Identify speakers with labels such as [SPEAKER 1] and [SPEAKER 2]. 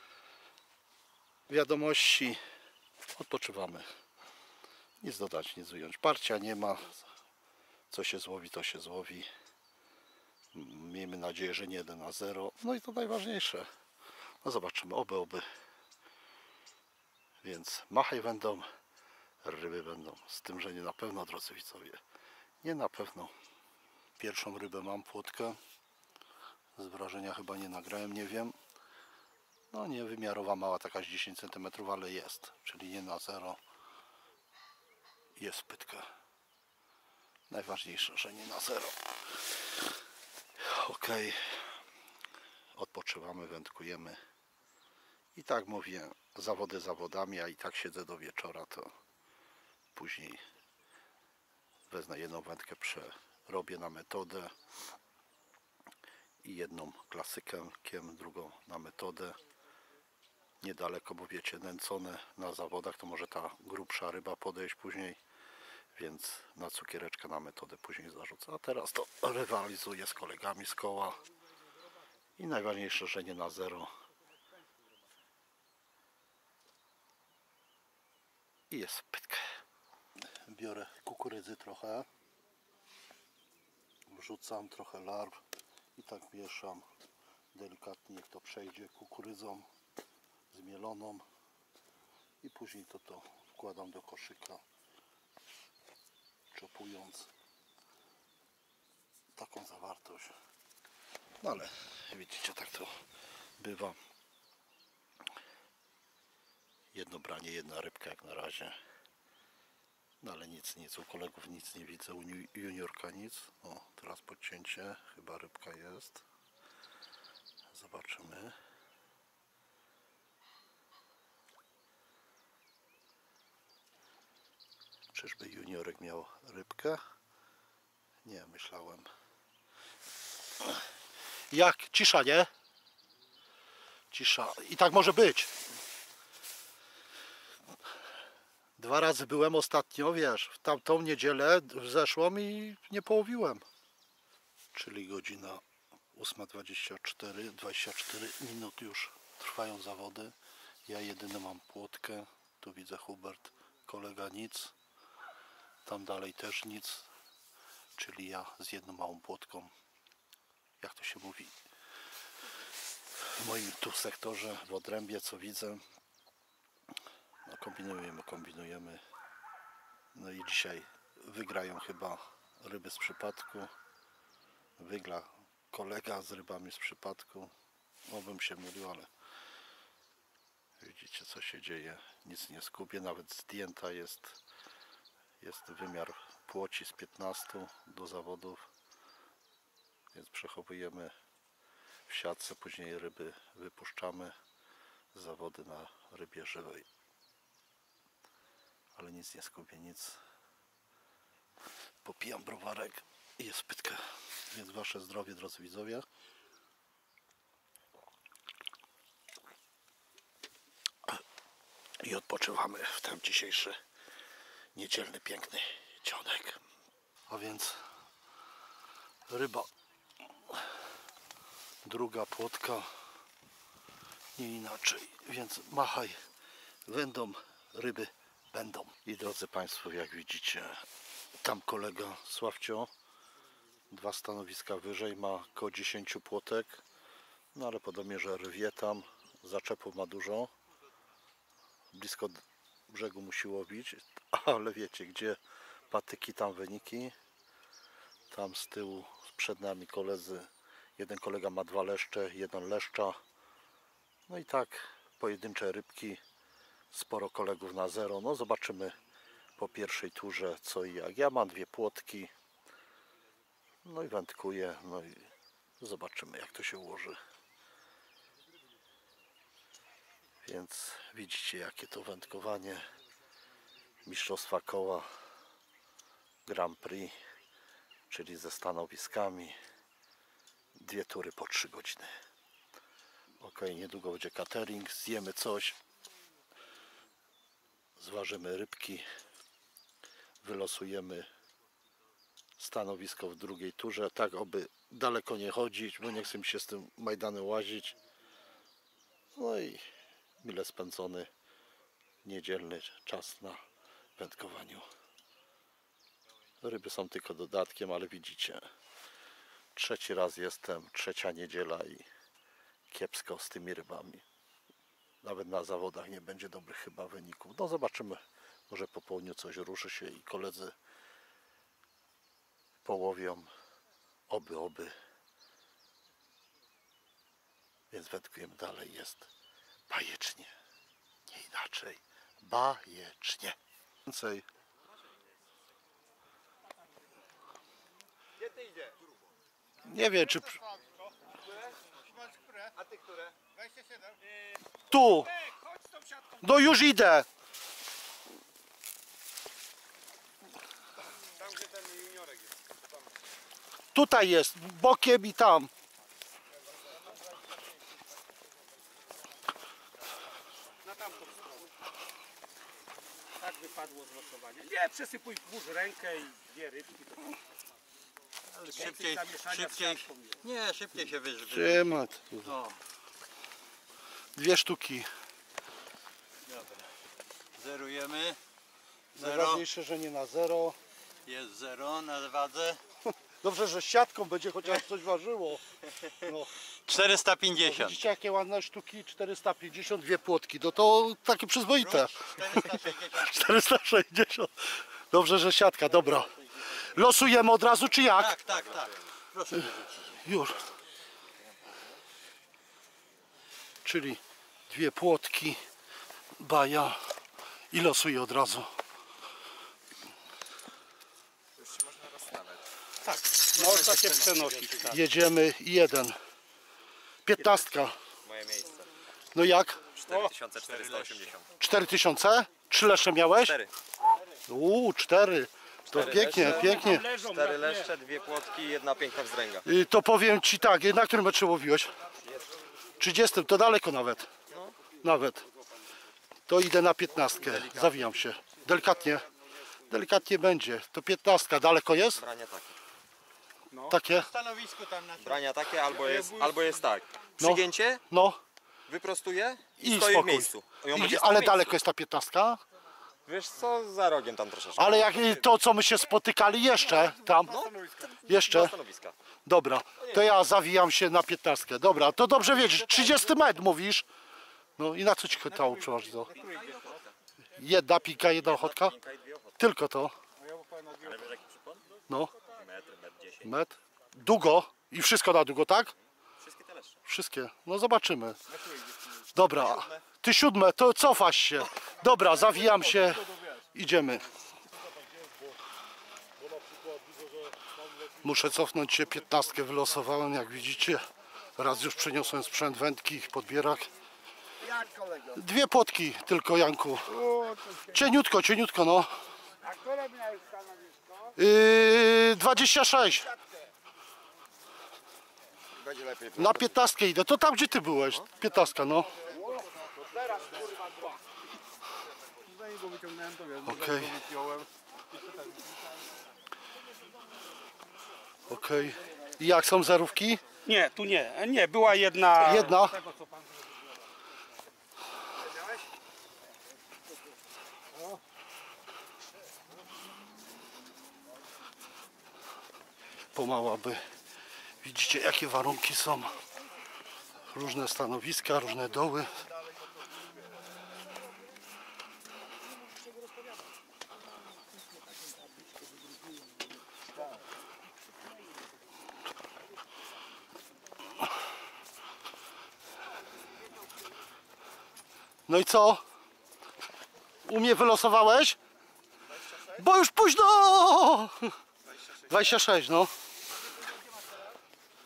[SPEAKER 1] Wiadomości. Odpoczywamy. Nic dodać, nic ująć. Parcia nie ma. Co się złowi, to się złowi. Miejmy nadzieję, że nie 1 na 0. No i to najważniejsze. No zobaczymy, oby, oby. Więc machaj będą, ryby będą. Z tym, że nie na pewno, drodzy widzowie. Nie na pewno. Pierwszą rybę mam, płotkę. Z wrażenia chyba nie nagrałem, nie wiem. No nie wymiarowa, mała, taka z 10 cm, ale jest. Czyli nie na zero. Jest pytka. Najważniejsze, że nie na zero. Ok. Odpoczywamy, wędkujemy. I tak mówię, zawody zawodami, a i tak siedzę do wieczora, to później wezmę jedną wędkę, przerobię na metodę i jedną klasykę, kiem, drugą na metodę. Niedaleko, bo wiecie, nęcone na zawodach, to może ta grubsza ryba podejść później, więc na cukiereczkę na metodę później zarzucę. A teraz to rywalizuję z kolegami z koła i najważniejsze, że nie na zero. i jest pytka. Biorę kukurydzy trochę, wrzucam trochę larw i tak mieszam delikatnie, niech to przejdzie kukurydzą zmieloną i później to to wkładam do koszyka, czopując taką zawartość. No ale widzicie, tak to bywa. Jedno branie, jedna rybka jak na razie. No ale nic, nic. U kolegów nic nie widzę, u ju- juniorka nic. O, teraz podcięcie. Chyba rybka jest. Zobaczymy. Czyżby juniorek miał rybkę? Nie, myślałem. Jak? Cisza, nie? Cisza. I tak może być. Dwa razy byłem ostatnio, wiesz, w tamtą niedzielę zeszłą i nie połowiłem. Czyli godzina 8.24, 24 minut już trwają zawody. Ja jedyny mam płotkę, tu widzę Hubert, kolega nic. Tam dalej też nic, czyli ja z jedną małą płotką, jak to się mówi, w moim tu sektorze, w odrębie, co widzę, no kombinujemy, kombinujemy. No i dzisiaj wygrają chyba ryby z przypadku. Wygra kolega z rybami z przypadku. Obym się mylił, ale widzicie co się dzieje. Nic nie skupię, nawet zdjęta jest, jest wymiar płoci z 15 do zawodów. Więc przechowujemy w siatce, później ryby wypuszczamy. Zawody na rybie żywej ale nic nie skupię, nic. Popijam browarek i jest pytka. Więc wasze zdrowie, drodzy widzowie. I odpoczywamy w ten dzisiejszy niedzielny, piękny dzionek. A więc ryba. Druga płotka. Nie inaczej. Więc machaj. Będą ryby będą. I drodzy Państwo, jak widzicie, tam kolega Sławcio, dwa stanowiska wyżej, ma koło 10 płotek, no ale podobnie, że rwie tam, zaczepów ma dużo, blisko brzegu musi łowić, ale wiecie, gdzie patyki, tam wyniki, tam z tyłu, przed nami koledzy, jeden kolega ma dwa leszcze, jeden leszcza, no i tak pojedyncze rybki, sporo kolegów na zero. No zobaczymy po pierwszej turze co i jak. Ja mam dwie płotki, no i wędkuję, no i zobaczymy jak to się ułoży. Więc widzicie jakie to wędkowanie. Mistrzostwa koła Grand Prix, czyli ze stanowiskami. Dwie tury po 3 godziny. Ok, niedługo będzie catering, zjemy coś. Zważymy rybki. Wylosujemy stanowisko w drugiej turze, tak aby daleko nie chodzić, bo nie chcę mi się z tym Majdanem łazić. No i mile spędzony niedzielny czas na wędkowaniu. Ryby są tylko dodatkiem, ale widzicie, trzeci raz jestem, trzecia niedziela i kiepsko z tymi rybami. Nawet na zawodach nie będzie dobrych chyba wyników. No zobaczymy, może po południu coś ruszy się i koledzy połowią, oby, oby. Więc wędkujemy dalej, jest bajecznie, nie inaczej, bajecznie. Więcej
[SPEAKER 2] Gdzie ty idziesz?
[SPEAKER 1] Nie wiem, czy.
[SPEAKER 2] A ty które? 27.
[SPEAKER 1] Tu!
[SPEAKER 3] Chodź z tą siatką.
[SPEAKER 1] No już idę!
[SPEAKER 2] Tam gdzie ten juniorek jest.
[SPEAKER 1] Tutaj jest, bokiem i tam.
[SPEAKER 3] Na tamtą stronę. Tak wypadło z losowania. Nie, przesypuj w burz rękę i dwie rybki.
[SPEAKER 4] Szybciej,
[SPEAKER 3] zamieszania z
[SPEAKER 4] szybciej,
[SPEAKER 3] jest.
[SPEAKER 4] nie, szybciej się wyżywi.
[SPEAKER 1] Trzymat.
[SPEAKER 4] No,
[SPEAKER 1] Dwie sztuki.
[SPEAKER 4] zerujemy. Zero,
[SPEAKER 1] Najważniejsze, że nie na zero.
[SPEAKER 4] jest zero na wadze.
[SPEAKER 1] Dobrze, że siatką będzie chociaż coś ważyło. No,
[SPEAKER 4] 450.
[SPEAKER 1] widzicie jakie ładne sztuki? 450, dwie płotki. No to takie przyzwoite.
[SPEAKER 4] 460.
[SPEAKER 1] 460. Dobrze, że siatka, dobra. Losujemy od razu, czy jak?
[SPEAKER 4] Tak, tak, tak. Proszę.
[SPEAKER 1] Już. Czyli dwie płotki, baja i losuję od razu.
[SPEAKER 3] Można się przenosić. Tak.
[SPEAKER 1] Jedziemy jeden. Piętnastka.
[SPEAKER 5] Moje miejsce.
[SPEAKER 1] No jak?
[SPEAKER 5] 4480.
[SPEAKER 1] 4000? Trzy leszcze miałeś?
[SPEAKER 5] Cztery.
[SPEAKER 1] Uuu, cztery. To pięknie,
[SPEAKER 5] leszcze.
[SPEAKER 1] pięknie.
[SPEAKER 5] Cztery leszcze, dwie płotki i jedna piękna wzdręga.
[SPEAKER 1] Y, To powiem ci tak, na którym metrze łowiłeś? 30, to daleko nawet. Nawet. To idę na 15. Zawijam się. Delikatnie. Delikatnie będzie. To 15. Daleko jest?
[SPEAKER 5] Brania takie.
[SPEAKER 1] Takie?
[SPEAKER 4] W stanowisku tam na
[SPEAKER 5] Brania takie albo jest, albo jest tak.
[SPEAKER 1] No.
[SPEAKER 5] Przygięcie,
[SPEAKER 1] No.
[SPEAKER 5] wyprostuję i,
[SPEAKER 1] I spokój.
[SPEAKER 5] w miejscu.
[SPEAKER 1] I,
[SPEAKER 5] będzie
[SPEAKER 1] ale
[SPEAKER 5] stał w miejscu.
[SPEAKER 1] daleko jest ta 15?
[SPEAKER 5] Wiesz co, za rogiem tam troszeczkę.
[SPEAKER 1] Ale jak to, co my się spotykali jeszcze tam.
[SPEAKER 5] Do
[SPEAKER 1] Jeszcze?
[SPEAKER 5] stanowiska.
[SPEAKER 1] Dobra. To ja zawijam się na 15. Dobra, to dobrze wiedzieć. 30 metr mówisz. No i na co ci chytało przeważnie to? Jedna pika, jedna ochotka? Tylko to. No.
[SPEAKER 5] Metr, metr 10.
[SPEAKER 1] Metr. Długo. I wszystko na długo, tak?
[SPEAKER 5] Wszystkie te leszcze.
[SPEAKER 1] Wszystkie. No zobaczymy. Dobra. Ty siódme, to cofasz się. Dobra, zawijam się. Idziemy. Muszę cofnąć się. Piętnastkę wylosowałem, jak widzicie. Raz już przeniosłem sprzęt wędki, podbierak. Dwie płotki tylko, Janku. Cieniutko, cieniutko, no.
[SPEAKER 3] A które miałeś stanowisko?
[SPEAKER 1] Yy, 26.
[SPEAKER 2] Będzie lepiej.
[SPEAKER 1] Na 15 idę. To tam, gdzie ty byłeś. 15, no.
[SPEAKER 3] Teraz kurwa dwa.
[SPEAKER 2] go wyciągnąłem, to wiesz,
[SPEAKER 1] Okej. Okej. I jak są zerówki?
[SPEAKER 3] Nie, tu nie. Nie, była jedna.
[SPEAKER 1] Jedna. Pomała, aby widzicie jakie warunki są. Różne stanowiska, różne doły. No i co? U mnie wylosowałeś? Bo już późno! 26, no.